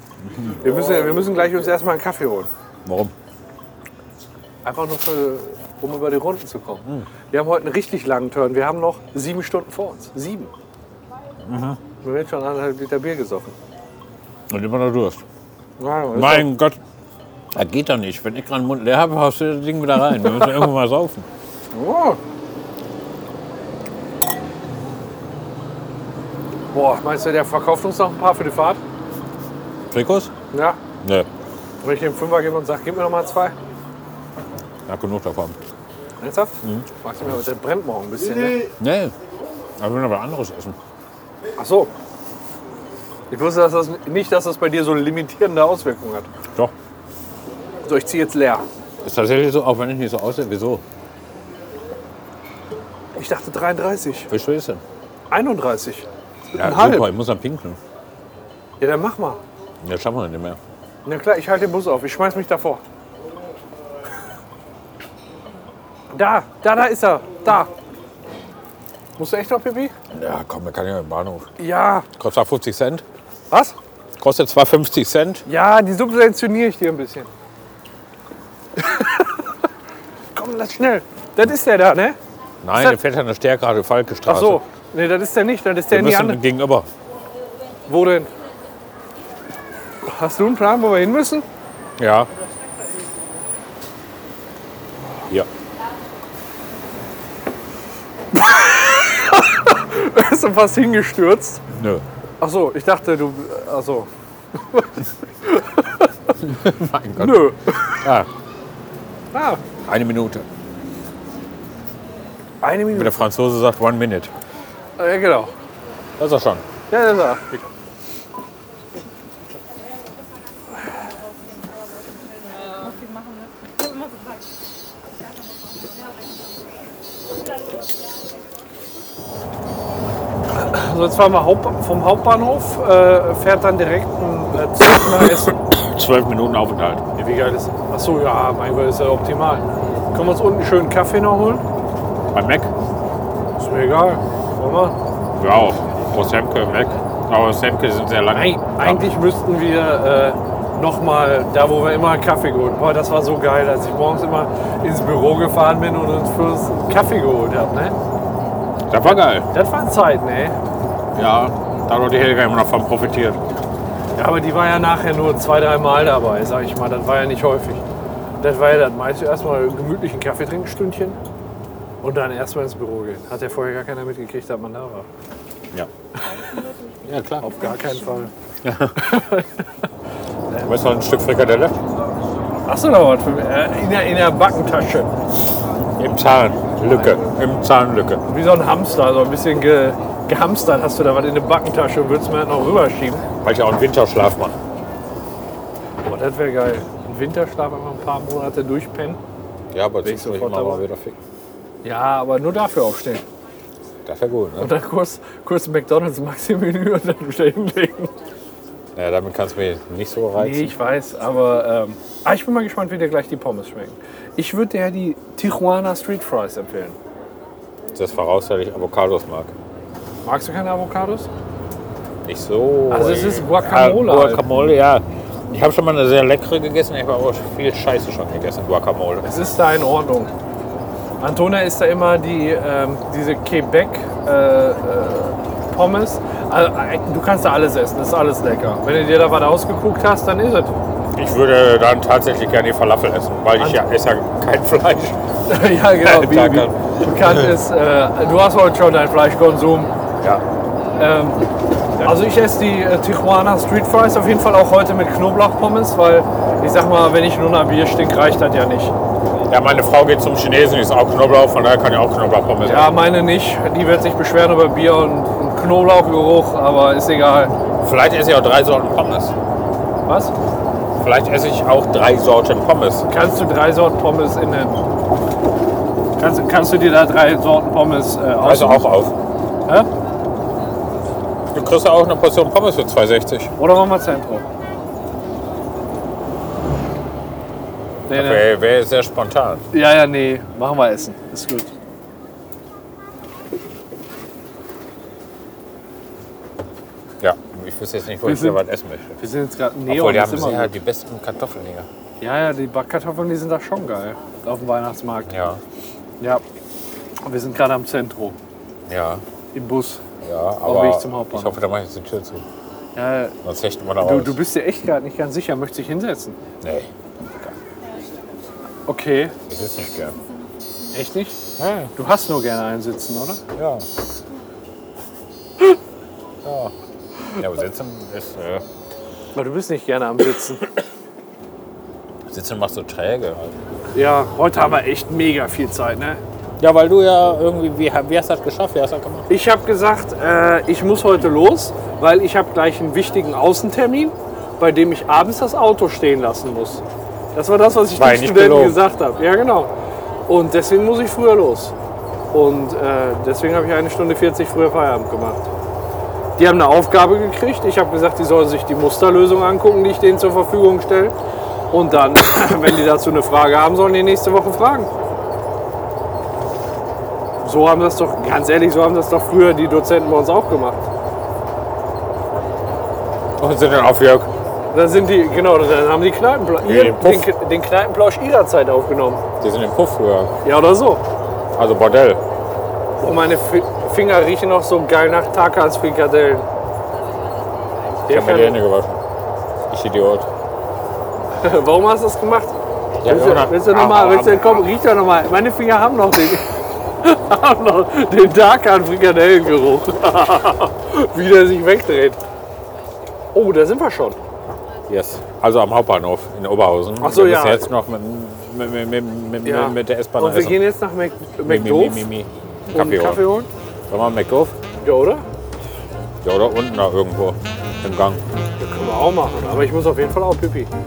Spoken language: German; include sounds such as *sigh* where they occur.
Wir müssen, wir müssen gleich uns erstmal einen Kaffee holen. Warum? Einfach nur, für, um über die Runden zu kommen. Wir haben heute einen richtig langen Turn. Wir haben noch sieben Stunden vor uns. Sieben. Wir haben jetzt schon anderthalb Liter Bier gesoffen. Und immer noch Durst. Ja, ist Mein Gott. Das geht doch nicht. Wenn ich gerade den Mund leer habe, haust du das Ding wieder rein. Wir müssen irgendwann mal saufen. Oh. Boah, meinst du, der verkauft uns noch ein paar für die Fahrt? Trikots? Ja. Nee. Wenn ich dem Fünfer gebe und sage, gib mir noch mal zwei. Na, genug davon. Ernsthaft? Magst du mir, der brennt morgen ein bisschen. Ne? Mhm. Nee. Aber wir noch was anderes essen. Ach so. Ich wusste dass das nicht, dass das bei dir so limitierende Auswirkungen hat. Doch. So, ich ziehe jetzt leer. Ist tatsächlich so, auch wenn ich nicht so aussehe. Wieso? Ich dachte 33. Wieso ist denn? 31. Ja, Ein halb. super. Ich muss dann pinkeln. Ja, dann mach mal. Ja, schaffen wir nicht mehr. Na klar, ich halte den Bus auf. Ich schmeiß mich davor. Da, da, da ist er. Da. Musst du echt noch Pipi? Ja, komm, wir können ja im Bahnhof. Ja. Kostet 50 Cent. Was? Kostet zwar 50 Cent. Ja, die subventioniere ich dir ein bisschen. *laughs* Komm, lass schnell. Das ist der da, ne? Nein, das- der fährt an der Stärkrate Falke Ach Straße. so. Ne, das ist der nicht. Das ist der Wir in die müssen andere. gegenüber. Wo denn? Hast du einen Plan, wo wir hin müssen? *laughs* Ja. Hier. Bist du fast hingestürzt? Nö. Ach so, ich dachte, du. äh, Ach so. *laughs* Mein Gott. Nö. Ah, Ah, eine Minute. eine Wie Minute. der Franzose sagt, one minute. Ja, genau. Das ist er schon. Ja, das ist er. Also jetzt fahren wir Haupt vom Hauptbahnhof, äh, fährt dann direkt ein äh, Zug nach Essen. Zwölf Minuten Aufenthalt. Ja, wie geil ist das? Achso, ja, mein Gott, ist ja optimal. Können wir uns unten schön einen Kaffee noch holen? Bei Mac? Ist mir egal. Wollen wir? Ja, auch. Pro Semke, Mac. Aber Semke sind sehr lange. Ei- Eigentlich müssten wir äh, nochmal da, wo wir immer einen Kaffee geholt haben. Boah, das war so geil, als ich morgens immer ins Büro gefahren bin und uns für uns einen Kaffee geholt habe. Ne? Das war geil. Das waren Zeiten, ey. Ja, da hat die Helga immer noch von profitiert. Ja, aber die war ja nachher nur zwei, drei Mal dabei, sag ich mal. Das war ja nicht häufig. Das war ja das meiste. Erstmal gemütlich einen Kaffee trinken, ein Stündchen. Und dann erstmal ins Büro gehen. Hat ja vorher gar keiner mitgekriegt, dass man da war. Ja. Ja, klar. Auf gar keinen Fall. Weißt du noch ein Stück Frikadelle? Hast du noch was für mich? Äh, In der, in der Backentasche. Im Zahnlücke. Im Zahnlücke. Wie so ein Hamster, so ein bisschen ge, gehamstert hast du da was in der Backentasche und würdest mir das noch rüberschieben. Weil ich auch einen Winterschlaf mache. Boah, das wäre geil. Ein Winterschlaf, einfach ein paar Monate durchpennen. Ja, aber sofort dabei. wieder ficken. Ja, aber nur dafür aufstehen. *laughs* Das wäre gut, ne? Und dann kurz, kurz McDonalds Maxi-Menü und dann wieder hinlegen. Ja, damit kannst du mich nicht so Nee, reizen. ich weiß, aber ähm, ah, ich bin mal gespannt, wie dir gleich die Pommes schmecken. Ich würde dir ja die Tijuana Street Fries empfehlen. Das voraus, dass ich Avocados mag. Magst du keine Avocados? Nicht so. Also es ist Guacamole Ja, halt. Guacamole, ja. Ich habe schon mal eine sehr leckere gegessen, ich habe aber auch viel Scheiße schon gegessen. Guacamole. Es ist da in Ordnung. Antonia ist da immer die, ähm, diese Quebec-Pommes. Äh, Pommes. also, äh, du kannst da alles essen, das ist alles lecker. Wenn du dir da was ausgeguckt hast, dann ist es. *laughs* Ich würde dann tatsächlich gerne die Falafel essen, weil ich ja esse ja kein Fleisch. ja, genau, wie, Tag, wie Tag. bekannt ist. Äh, du hast heute schon deinen Fleischkonsum. Ja. Ähm, also ich esse die äh, Tijuana Street Fries auf jeden Fall auch heute mit Knoblauchpommes, weil ich sag mal, wenn ich nur nach Bier stink, reicht das ja nicht. ja, meine Frau geht zum Chinesen, die ist auch Knoblauch, von daher kann ich auch Knoblauchpommes Ja, meine nicht. Die wird sich beschweren über Bier und einen Knoblauchgeruch, aber ist egal. essen. Vielleicht esse ich auch drei Sorten Pommes. Was? Vielleicht esse ich auch drei Sorten Pommes. Kannst du drei Sorten Pommes in den... Kannst, kannst du dir da drei Sorten Pommes äh, Also aussuchen? auch auf. Hä? Du kriegst ja auch eine Portion Pommes für 2,60. Oder machen wir Zentrum? Nee, nee. Wäre wär sehr spontan. Ja, ja, nee. Machen wir Essen. Ist gut. Ja, ich wüsste jetzt nicht, wo Wir ich so sind- was essen möchte. Wir sind jetzt gerade... Nee, Obwohl, die das haben halt- ist immer sehr gut. die besten Kartoffeln hier. Ja, ja, die Backkartoffeln, die sind da schon geil. Auf dem Weihnachtsmarkt. Ja, Ja. Und wir sind gerade am Zentrum. ja, Im Bus. ja. Aber Weg zum Hauptbahnhof. ich hoffe, da mache ich jetzt die Tür zu. Ja, Sonst hechten wir da du, raus. du bist dir echt gerade nicht ganz sicher. Möchtest dich hinsetzen? nee, Okay. das ist nicht gern. Echt nicht? Du hast nur gerne einen sitzen, oder? Ja. ja. Ja, aber sitzen ist. Äh, Aber du bist nicht gerne am Sitzen. sitzen macht so träge. Halt. ja, heute haben wir echt mega viel Zeit, ne? Ja, weil du ja irgendwie. Wie, wie hast du das geschafft? Wie hast du das gemacht? Ich habe gesagt, äh, ich muss heute los, weil ich habe gleich einen wichtigen Außentermin, bei dem ich abends das Auto stehen lassen muss. Das war das, was ich War ja den nicht Studenten gelogen. gesagt habe. Ja, genau. Und deswegen muss ich früher los. Und äh, deswegen habe ich eine Stunde 40 früher Feierabend gemacht. Die haben eine Aufgabe gekriegt. Ich habe gesagt, die sollen sich die Musterlösung angucken, die ich denen zur Verfügung stelle. Und dann, *clears throat* wenn die dazu eine Frage haben, sollen die nächste Woche fragen. So haben das doch, ganz ehrlich, so haben das doch früher die Dozenten bei uns auch gemacht. Und Oh, sind dann auf Jörg. Dann sind die, genau, dann haben die Kneipenplausch, den, Ja, den Puff. den, den Kneipenplausch ihrer Zeit aufgenommen. Die sind im Puff früher. Ja, oder so. Also Bordell. Und meine Fi- Finger riechen noch so geil nach Takas Frikadellen. Ich Der hab mir die kann, Hände gewaschen. Ich Idiot. *laughs* warum hast du das gemacht? Ja, Willst du, willst du Ah, nochmal, willst du, komm, riech doch nochmal. Meine Finger haben noch den, *laughs* haben noch den Darkan Frikadellengeruch. *laughs* Wie der sich wegdreht. Oh, da sind wir schon. Yes. Also am Hauptbahnhof in Oberhausen. Ach so, Wir müssen ja. jetzt noch mit, mit, mit, mit, mit, Ja. mit der S-Bahn Und wir essen. gehen jetzt nach Mac Mi, mi, mi, McDoof mi, mi. und einen Kaffee Kaffee holen. holen. Sollen wir einen McDoof? Ja, oder? Ja, oder unten da irgendwo im Gang. Ja, können wir auch machen, aber ich muss auf jeden Fall auch Pipi.